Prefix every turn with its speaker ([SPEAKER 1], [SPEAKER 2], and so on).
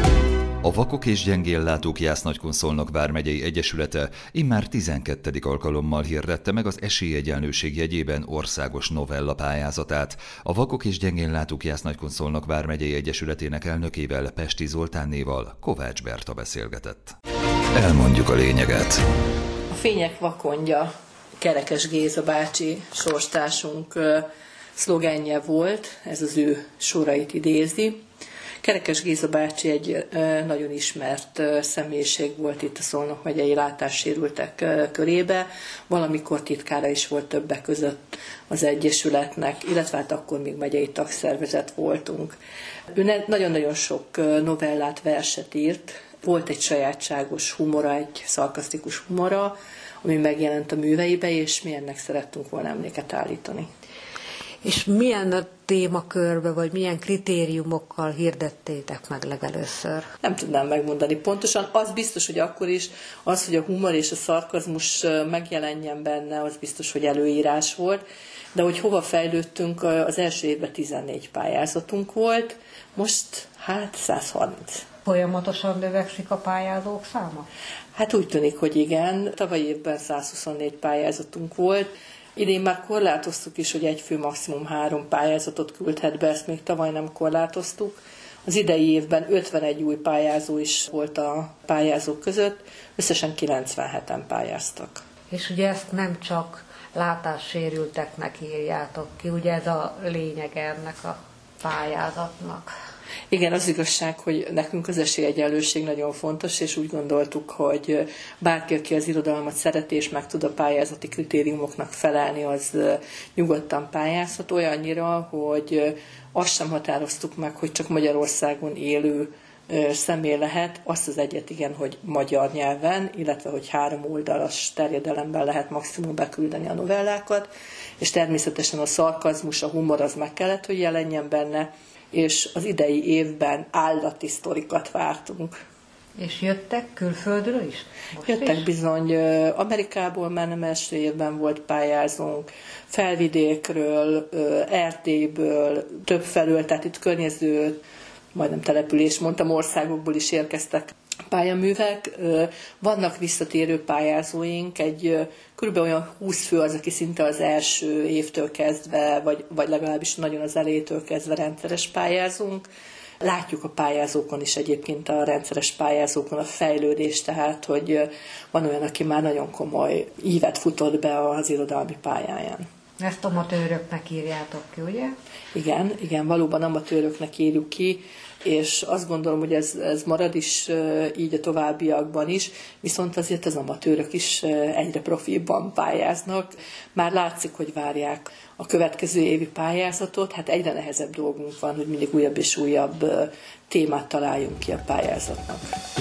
[SPEAKER 1] A Vakok és Gyengéllátók Jász-Nagykunszolnok Vármegyei Egyesülete immár 12. alkalommal hirdette meg az esélyegyenlőség jegyében országos novella pályázatát. A Vakok és Gyengéllátók Jász-Nagykunszolnok Vármegyei Egyesületének elnökével Pesti Zoltánnéval Kovács Berta beszélgetett. Elmondjuk a lényeget.
[SPEAKER 2] A fények vakondja Kerekes Géza bácsi sorstársunk szlogenje volt, ez az ő sorait idézi. Kerekes Géza bácsi egy nagyon ismert személyiség volt itt a Szolnok megyei látássérültek körébe, valamikor titkára is volt többek között az Egyesületnek, illetve hát akkor még megyei tagszervezet voltunk. Ő nagyon-nagyon sok novellát, verset írt, volt egy sajátságos humora, egy szarkasztikus humora, ami megjelent a műveibe, és mi ennek szerettünk volna emléket állítani.
[SPEAKER 3] És milyen a témakörbe, vagy milyen kritériumokkal hirdettétek meg legelőször?
[SPEAKER 2] Nem tudnám megmondani pontosan. Az biztos, hogy akkor is az, hogy a humor és a szarkazmus megjelenjen benne, az biztos, hogy előírás volt. De hogy hova fejlődtünk, az első évben 14 pályázatunk volt, most hát 130.
[SPEAKER 3] Folyamatosan növekszik a pályázók száma?
[SPEAKER 2] Hát úgy tűnik, hogy igen. Tavaly évben 124 pályázatunk volt. Idén már korlátoztuk is, hogy egy fő maximum három pályázatot küldhet be, ezt még tavaly nem korlátoztuk. Az idei évben 51 új pályázó is volt a pályázók között, összesen 97-en pályáztak.
[SPEAKER 3] És ugye ezt nem csak látássérülteknek írjátok ki, ugye ez a lényeg ennek a pályázatnak.
[SPEAKER 2] Igen, az igazság, hogy nekünk az esélyegyenlőség nagyon fontos, és úgy gondoltuk, hogy bárki, aki az irodalmat szereti, és meg tud a pályázati kritériumoknak felelni, az nyugodtan pályázhat. Olyannyira, hogy azt sem határoztuk meg, hogy csak Magyarországon élő személy lehet, azt az egyet igen, hogy magyar nyelven, illetve hogy három oldalas terjedelemben lehet maximum beküldeni a novellákat, és természetesen a szarkazmus, a humor az meg kellett, hogy jelenjen benne, és az idei évben állati sztorikat vártunk.
[SPEAKER 3] És jöttek külföldről is?
[SPEAKER 2] Most jöttek is? bizony, Amerikából már nem első évben volt pályázónk, felvidékről, Erdélyből, több felől, tehát itt környező, majdnem település, mondtam, országokból is érkeztek pályaművek. Vannak visszatérő pályázóink, egy körülbelül olyan 20 fő az, aki szinte az első évtől kezdve, vagy, vagy legalábbis nagyon az elétől kezdve rendszeres pályázunk. Látjuk a pályázókon is egyébként a rendszeres pályázókon a fejlődést, tehát hogy van olyan, aki már nagyon komoly ívet futott be az irodalmi pályáján.
[SPEAKER 3] Ezt amatőröknek írjátok ki, ugye?
[SPEAKER 2] Igen, igen, valóban amatőröknek írjuk ki és azt gondolom, hogy ez, ez marad is így a továbbiakban is, viszont azért az amatőrök is egyre profibban pályáznak. Már látszik, hogy várják a következő évi pályázatot, hát egyre nehezebb dolgunk van, hogy mindig újabb és újabb témát találjunk ki a pályázatnak.